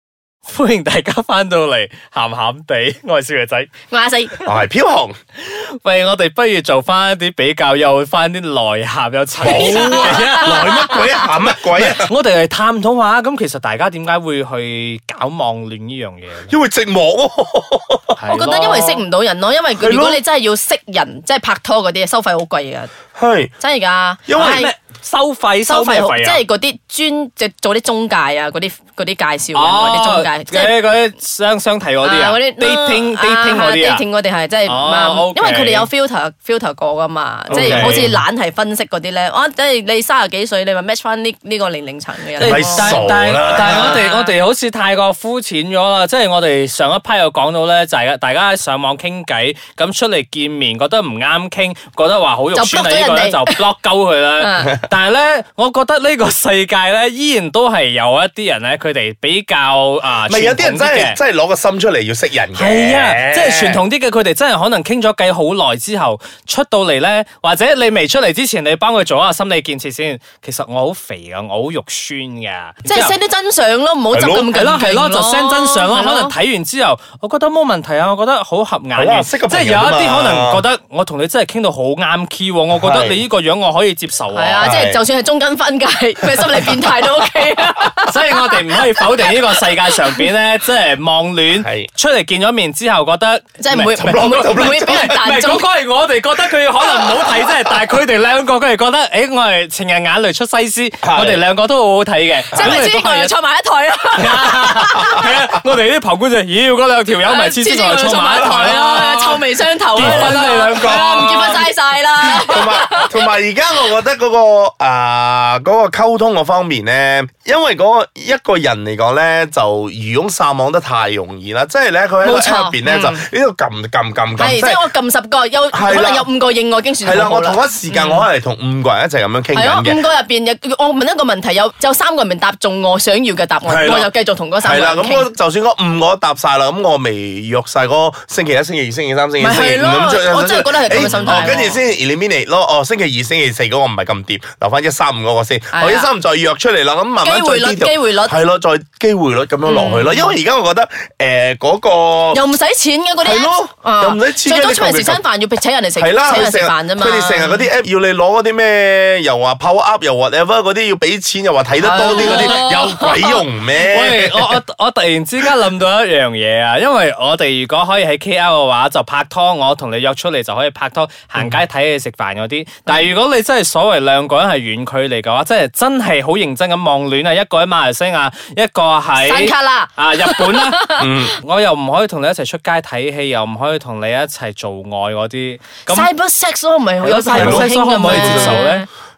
歡迎大家翻到嚟，鹹鹹地， 我係少爺仔。我阿四，我係飄紅， 喂，我哋不如做翻一啲比較有翻啲內涵有層次來乜鬼啊，喊乜鬼啊？ 我哋嚟探討下，咁其實大家點解會去搞網戀呢樣嘢呢？因為寂寞喎。我我覺得因為識唔到人咯，因為係咯如果你真係要識人，即係拍拖嗰啲，收費好貴㗎，係真係㗎。因為係咩收費收費咩好，即啊係嗰啲專即係做啲中介啊，嗰啲嗰啲介紹人哦嗰啲中介，即係嗰啲嗰啲相相睇嗰啲啊啊，dating 啊 dating 嗰啲啊 dating 嗰啲係真係哦唔啱 OK 因為佢哋有 filter filter 過噶嘛，即 OK 係好似懶係分析嗰啲咧，啊，即係你三十幾歲，你咪 match 翻呢呢個年齡層嘅人哦即咪係咯。但傻啦但但係我哋我哋好似太過膚淺咗啦，即係我哋上一批又講到咧，就係大家喺上網傾偈，咁出嚟見面覺得唔啱傾，覺得話好肉酸啊，就 block 咗呢個咧人哋就 block 鳩佢啦 嗯。但係咧，我覺得呢個世界咧，依然都係有一啲人咧，佢哋比較啊，咪有啲人傳統真嘅係真係攞個心出嚟要識人嘅。係啊，即係傳統啲嘅，佢哋真係可能傾咗偈好耐之後出到嚟咧，或者你未出嚟之前，你幫佢做一下心理建設先。其實我好肥噶，我好肉酸噶，即係 send 啲真相咯，唔好執係咯咁緊係咯係咯，張就 send 真相咯。係可能睇完之後，我覺得冇問題啊，我覺得好合眼係啦嘅。識個即朋係友有一啲嘛可能覺得我同你真係傾到好啱 key，喎我覺得係你呢個樣我可以接受係啊啊，。 即係係就算係中間分界，咩心理變態都 OK 啊。 所以我哋唔可以否定呢個世界上邊咧，即係網戀係出嚟見咗面之後，覺得即係唔會係唔會唔會 俾人唔係彈嗰中個。係我哋覺得佢可能唔好睇啫， 但係佢哋兩個佢哋覺得，誒我係情人眼淚出西施，係我哋兩個都好好睇嘅，即係咪咁先？我我哋哋都係坐埋一台啊！ 係啊，我哋啲旁觀者，妖嗰兩條友咪黐線我哋坐埋一台啊 啦，臭味相投啊！結婚啦你兩個係啊唔結婚嘥晒啦。同埋 同埋而家我覺得嗰、個啊嗰、個溝通嗰方面咧，因為嗰個一個人嚟講咧，就漁翁撒網得太容易啦，即係咧佢喺個冇錯 app 入邊咧就嗯呢度撳撳撳撳，係，即係我撳十個，有係啦可能有五個應我已經算係啦，好我好啦。同一時嗯間我可能係同五個人一齊咁樣傾係咯，啊緊嘅五。個入邊有我問一個問題，有有三個人答中我想要嘅答案，係啦我就繼續同嗰三係個啦，人咁我傾。就算嗰五我都答晒啦，咁我未約晒嗰星期一、星期二、星期三、星期四咪係五咯咁出我真係覺得係咁嘅心態誒哦喎跟住先 eliminate 咯，哦，星期二、星期四嗰個唔係咁掂，留翻一三五嗰個先，啊我一三五再約出嚟啦，咁慢慢機會率再呢度機會率嗯係咯，再機會率咁樣落去咯，因為而家我覺得誒嗰個又唔使錢嘅嗰啲係咯 apps，啊又唔使錢嘅最多你出求嚟其食餐飯要請人嚟食，係啦，請佢人食成日飯啫嘛。佢哋成日嗰啲 app 要你攞嗰啲咩，又話 power up，又 whatever 嗰啲要俾錢，又話睇得多啲嗰啲，有鬼用喂咩，？我我我突然之間諗到一樣嘢啊，因為我哋如果可以喺 K.L. 嘅話，就拍拖，我同你約出嚟就可以拍拖，行街睇戲食飯嗰嗯啲。但係如果你真係所謂兩個人係遠距離嘅話，真係真係好認真咁網戀啊！一個喺馬來西亞，一個山卡喺啦，啊日本 啦。嗯我又唔可以同你一齊出街睇戲，又唔可以同你一齊做愛嗰啲。咁 cyber sex 咯，唔係好有時係好興咯啊㗎可唔嘛可以接受咧？